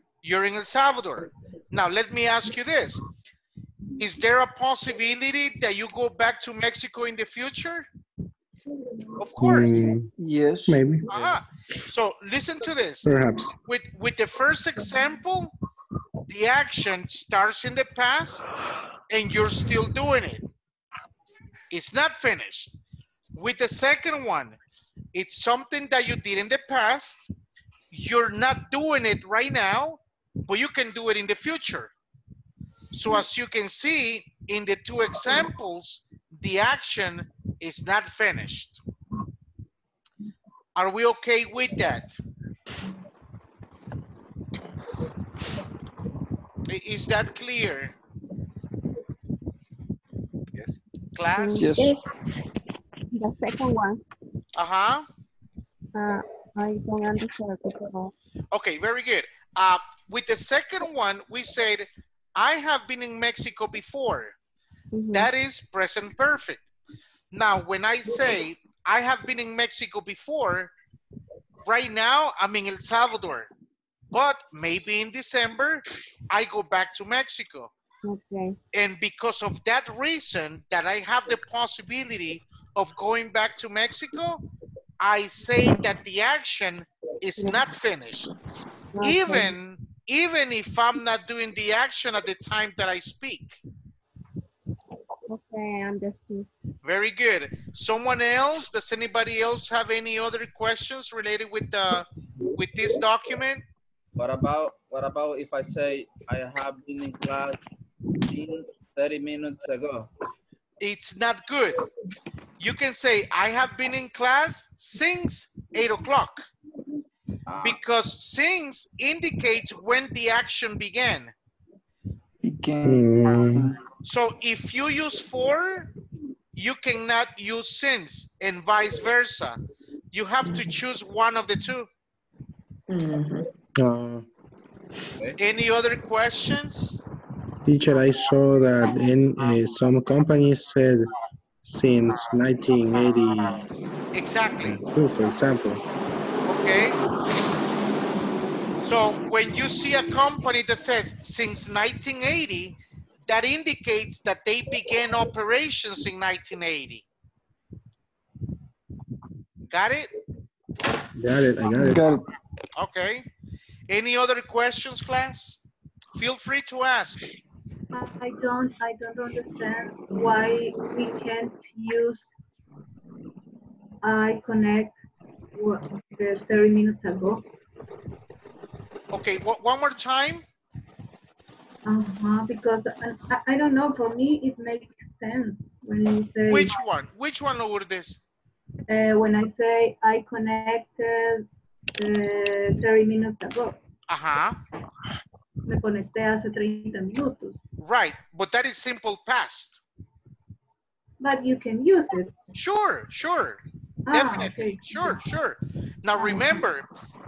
you're in El Salvador. Now let me ask you this. Is there a possibility that you go back to Mexico in the future? Of course. Mm, Yes. maybe, Uh-huh. So listen to this. perhaps. With, with the first example, the action starts in the past and you're still doing it. It's not finished. With the second one, it's something that you did in the past. You're not doing it right now, but you can do it in the future. So as you can see in the two examples, the action is not finished. Are we okay with that? Is that clear? Yes. Class? Yes. Yes. The second one, Uh-huh. uh, I don't understand Okay, very good. Uh, with the second one, we said, I have been in Mexico before. mhm, That is present perfect. Now, when I say I have been in Mexico before, right now I'm in El Salvador, but maybe in December I go back to Mexico. okay, And because of that reason that I have the possibility of going back to Mexico, I say that the action is not finished. okay, Even, even if I'm not doing the action at the time that I speak. okay, understood. Very good. Someone else, does anybody else have any other questions related with the, with this document? What about what about if I say I have been in class since 30 minutes ago? It's not good. You can say, I have been in class since eight o'clock. Ah, Because since indicates when the action began. Begin. Mm, So if you use for, you cannot use since and vice versa. You have to choose one of the two. Mhm. uh, Any other questions? teacher, I saw that in uh, some companies said since 1980. Exactly, for example. okay? So when you see a company that says since 1980, that indicates that they began operations in 1980. Got it? Got it, I got it. Got it. Okay. Any other questions, class? Feel free to ask. I don't, I don't understand why we can't use I connect what, the 30 minutes ago. Okay, one more time. Uh-huh, because I, I- I don't know, for me, it makes sense when you say, Which one? Which one, Lourdes? uh, when I say I connected uh, 30 minutes ago. Uh-huh. Me conecté hace 30 minutos. Right, but that is simple past. But you can use it. Sure, sure, Ah, definitely. okay. Sure, sure. Now remember,